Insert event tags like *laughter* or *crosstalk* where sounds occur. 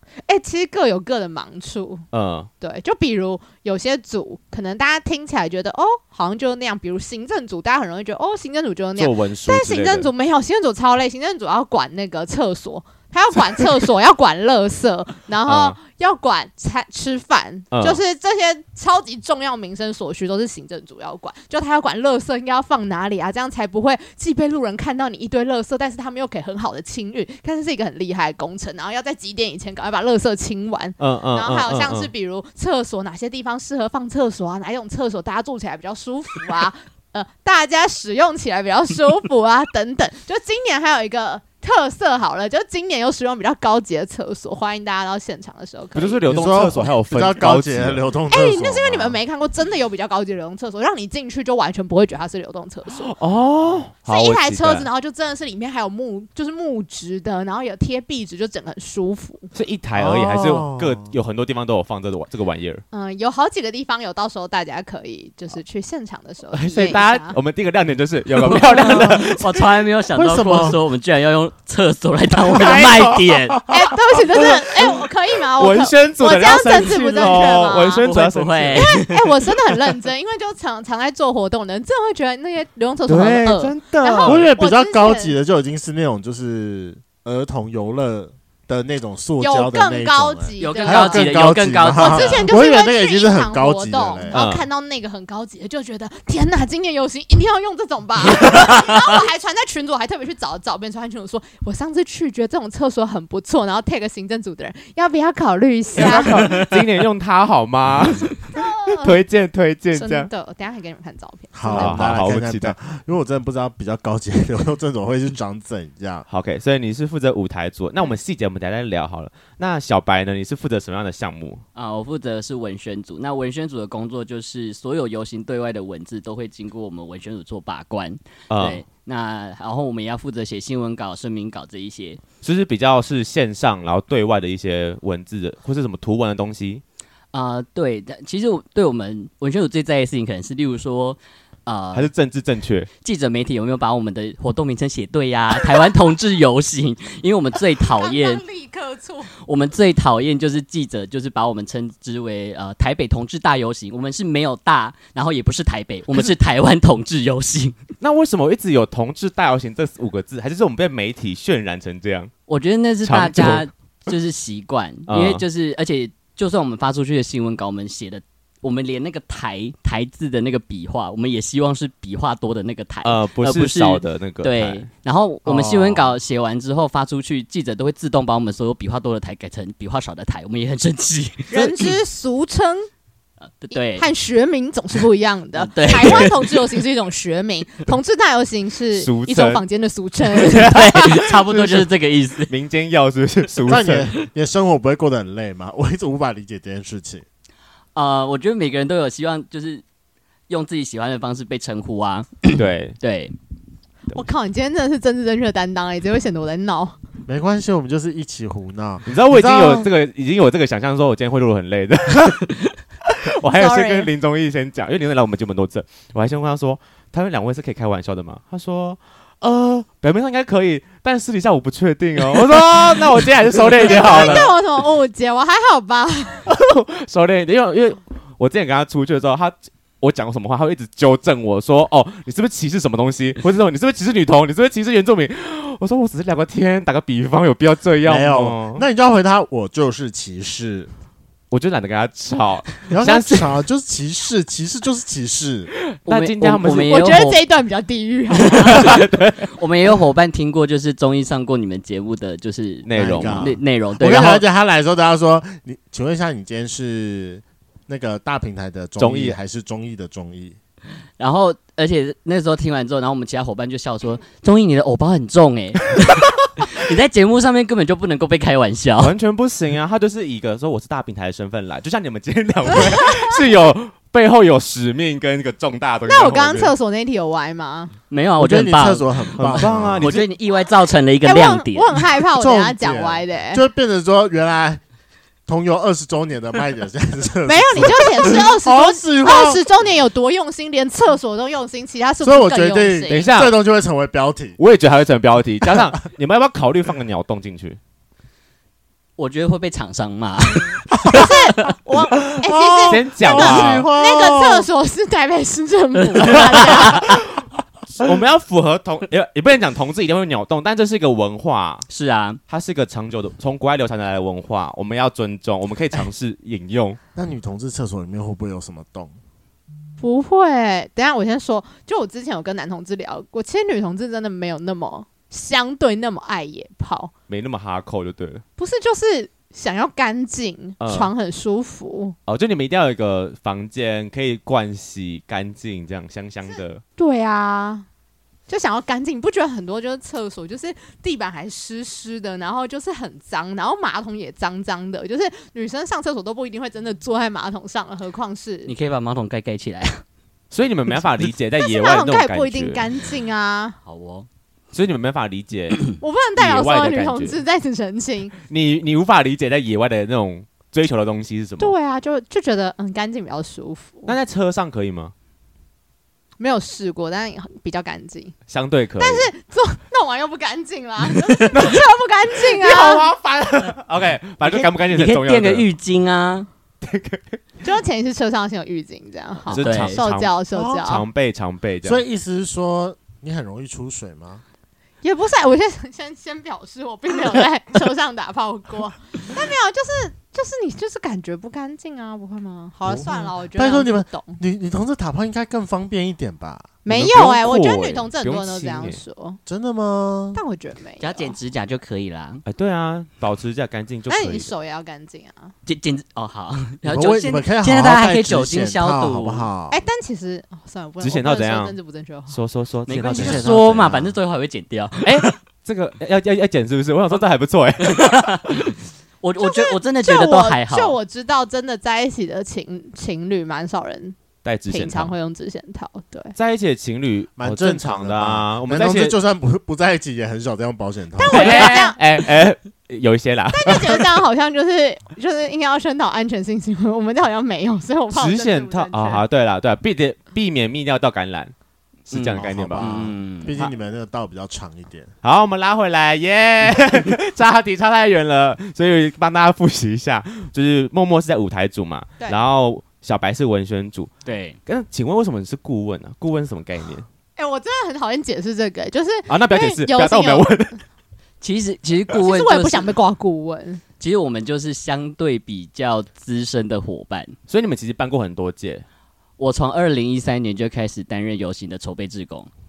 哎、其实各有各的忙处，嗯，对，就比如有些组，可能大家听起来觉得哦，好像就那样，比如行政组，大家很容易觉得哦，行政组就是那样做，文书但之类行的。政组没有，行政组超累，行政组要管那个厕所， *laughs* 他要管 *laughs* 厕所，要管垃圾，然后嗯要管餐吃饭，嗯就是这些超级重要民生所需都是行政组要管，就他要管垃圾应该要放哪里啊，这样才不会既被路人看到你一堆垃圾，但是他们又可以很好的清运，看这是一个很厉害的工程，然后要在几点以前赶快把垃圾清完，嗯嗯，然后还有嗯像是嗯比如厕所哪些地方适合放厕所啊，哪一种厕所大家住起来比较舒服 *laughs* 啊，呃，大家使用起来比较舒服啊， *laughs* 等等。就今年还有一个特色好了，就今年有使用比较高级的厕所，欢迎大家到现场的时候不可以。就是流动你说厕所还有比分较高级级的的流动厕哎、所。那是因为你们。没看过，真的有比较高级的流动 *laughs* 厕所，让你进去就完全不会觉得它是流动厕所，哦，好 *laughs* 是一我台期车待子，然后就真的是里面还有木，就是木质的，然后有贴壁纸，就整个很舒服。是一台而已，还是哦各有很多地方都有放这个这个玩意儿？嗯，有好几个地方有，到时候大家可以就是去现场的时候体验哎一下， *laughs* 所以大家，我们第一个亮点就是有 *laughs* 个漂亮的 *laughs* 我从来没有想到为什么过说我们居然要用厕所来当我 *laughs* 们的卖点，哎、对不起，真的，哎、我可以吗？我可文宣组我的这人要样生政气治不正确喽，吗？文宣不组会要生不气会了。，哎、我真的很认真，因为就常常在做活动的人，真的会觉得那些流动厕所很恶。的然后我觉得比较我之前高级的就已经是那种就是儿童游乐的那种塑胶有的那种更高哎级欸有的更还有高级的，更有更高高级级的的。我之前就我以是为因那个为已经去一是很场高活级的动嘞，然后嗯看到那个很高级的，就觉得天哪，今年游行一定要用这种吧。 *laughs* 然后我还传在群组，我还特别去找找遍传群主说，我上次去觉得这种厕所很不错，然后 tag 行政组的人要不要考虑一下？啊 *laughs* 今年用它好吗？推荐推荐真这样。的，等一下还给你们看照片。好好，好大家好来我看看期待表，因为我真的不知道比较高级的流动厕所会是长怎样。好 OK，所以你是负责舞台组，那我们细节我们等一下再聊好了。那小白呢？你是负责什么样的项目？啊，我负责的是文宣组。那文宣组的工作就是所有游行对外的文字都会经过我们文宣组做把关。嗯对，，那然后我们也要负责写新闻稿、声明稿这一些。就是比较是线上，然后对外的一些文字的或是什么图文的东西。啊、对，但其实我对我们文宣组最在意的事情，可能是例如说。呃还，是政治正确？记者媒体有没有把我们的活动名称写对呀、台湾同志游行，因为我们最 *laughs* 讨厌，立刻错。我们最讨厌就是记者，就是把我们称之为呃台北同志大游行。我们是没有大，然后也不是台北，我们是台湾同志游行。 *laughs* 那为什么一直有“同志大游行”这五个字？还是说我们被媒体渲染成这样？我觉得那是长大家就是习惯，*laughs* 因嗯为就是而且就算我们发出去的新闻稿，我们写的，我们连那个台台字的那个笔画，我们也希望是笔画多的那个台。呃，不呃是不是少的那个。对，，然后我们新闻哦稿写完之后发出去，记者都会自动把我们所有笔画多的台改成笔画少的台，我们也很生气。人之俗称呃 *laughs* 对，。和学名总是不一样的对台湾同志游行是一种学名，同志大游行是俗称一种坊间的俗称。 *laughs* 对， *laughs* 差不多就是这个意 *laughs* 思。民间药是不是俗那你称？的你的生活不会过得很累吗？ *laughs* 我一直无法理解这件事情。呃，我觉得每个人都有希望，就是用自己喜欢的方式被称呼啊。对，对，我靠，你今天真的是政治正确担当哎、欸，只会显得我在闹。没关系，我们就是一起胡闹。你知道我已经你知有道这个，已经有这个想象，说我今天会录得很累 *laughs* 的。我还有先 Sorry 跟林宗义先讲，因为林宗义来我们节目很多次，我还先问他说，他们两位是可以开玩笑的吗？他说。呃，表面上应该可以，但私底下我不确定 *laughs* 哦。我说，那我今天还是收敛一点好了。那哎我什么误解？我还好吧。收敛一点，因为因为我之前跟他出去的时候，他我讲什么话，他会一直纠正我说：“哦，你是不是歧视什么东西？或者说你是不是歧视女童？你是不是歧视原住民？”我说：“我只是聊个天，打个比方，有必要这样吗？”哦没有，那你就要回他，我就是歧视。我就懒得跟他吵。你要想相信吵，就是歧视，歧视就是歧视。我们那今天他们是我们也我有觉得伙这一段比较 *laughs* 地狱。啊我们也有伙伴听过，就是综艺上过你们节目的就是内容哪一个啊内内容，我对，跟然小后姐她来的时候，大家说：“你请问一下，你今天是那个大平台的综综艺艺还是综艺的综艺然后而且那时候听完之后，然后我们其他伙伴就笑说：“综艺你的偶包很重 *laughs* 哎、 *laughs* 你在节目上面根本就不能够被开 *laughs* 玩笑。完全不行啊！他就是以一个说我是大平台的身份来，就像你们今天两位是有背后有使命跟一个重大的东西在那后我面。刚刚厕所那题有歪吗？？”没有啊，？”我我觉得你很厕棒，所很棒，很棒啊你我觉得你意外造成了一 *laughs* 哎个我亮很点我。很害怕我等一下重讲点歪的、欸。就变成说，原来同游二十周年的卖点现在是没有，你就显示二十好多喜欢二，十周年有多用心，连厕所都用心，其他是不所以我是决更用定等一心？下这，东西会成为标题。我也觉得还会成标题。加上你们要不要考虑放个鸟洞进 *laughs* 去？我觉得会被厂商骂， *laughs* *laughs* 我哎、其哦实先讲好啊 *laughs* 喜，欢那个厕哦，所是台北市政府的 *laughs* 啊大家，我们要符合同也也不能讲同志一定会有鸟洞，但这是一个文化。是啊，它是一个长久的从国外流传下来的文化，我们要尊重，我们可以尝试引用。那女同志厕所里面会不会有什么洞？不会。等一下我先说，就我之前有跟男同志聊过，其实女同志真的没有那么相对那么爱野炮，没那么哈扣就对了。不是就是想要干净，嗯床很舒服，哦，就你们一定要有一个房间可以盥洗干净，这样香香的。对啊，就想要干净，你不觉得很多就是厕所就是地板还湿湿的，然后就是很脏，然后马桶也脏脏的，就是女生上厕所都不一定会真的坐在马桶上了，何况是你可以把马桶盖盖起来。 *laughs* 所以你们没办 *laughs* 法理解在野外马的那桶种盖感不一定觉，干净啊，好哦， *laughs* 所以你们没办法理解，我不能代表所有女同野外的感觉志在此澄清。你你无法理解在野外的那种追求的东西是什么。对啊，就就觉得嗯干净比较舒服，那在车上可以吗？没有试过，但也很比较干净。 *laughs* 相对可以，但是弄完又不干净啦，就是 *laughs* 这不干净啊！麻烦。OK，反 *laughs* 正干不干净你是很可重以要的。垫个浴巾啊，就是前提是车上先有浴巾这样，好是哦对常受常教受教。常备常备这所样。以意思是说，你很容易出水吗？也不是，啊我先先先表示，我并没 *laughs* 有在车上打炮过，但没有，就是就是你就是感觉不干净啊，不会吗？好了，不会算了，我觉得拜托你们不懂，女女同志打炮应该更方便一点吧？你没们不有用哎、我觉得过欸女同志很多人都不这用欸样亲说，真的吗？但我觉得没有。只要剪指甲就可以啦。哎，对啊，保持一下干净就可那以了。你手也要干净啊！剪剪指哦好，你然们后酒为你精们可以好好现在大家还戴可以指酒精显消套毒好不好？哎、但其实哦，算了，我不能只显到我不能怎说样政治不正确的话，说说说，没关系，剪到这剪就指里甲说嘛，反正最后还会剪掉。 *laughs* *laughs* 这个要要要剪是不是？我想说这还不错哎。我我觉得我真的就 *laughs* 觉得都我还好。就我知道，真的在一起的情情侣，蛮少人带指平显常套。会用指显套，对。 *laughs* 在一起的情侣蛮哦正正常的的吧啊。我们在一男同起志就算不不在一起，也很少在用保险套。但我觉得这样，哎哎，有一些啦。但就觉得这样好像就是就是应该要宣导安全性行为，我们这好像没有，所以我怕我指政治显不套正确啊，好，对了对啦，避免避免泌尿道感染，是这样的概念嗯吧？好嗯，毕竟你们那个道比较长一点。好，我们拉回来， *laughs* 耶！差题差太远了，所以帮大家复习一下，就是默默是在舞台组嘛，对然后小白是文宣组。对，那请问为什么你是顾问呢？顾问是什么概念？哎、我真的很讨厌解释这个、就是啊，那不要解释，不因为要 *laughs* 有当我没有有问。 *laughs* 其实其实顾啊其问实就我也是不想被挂顾问，其实我们就是相对比较资深的伙伴。所以你们其实办过很多届，我从二零一三年就开始担任游行的筹备志工，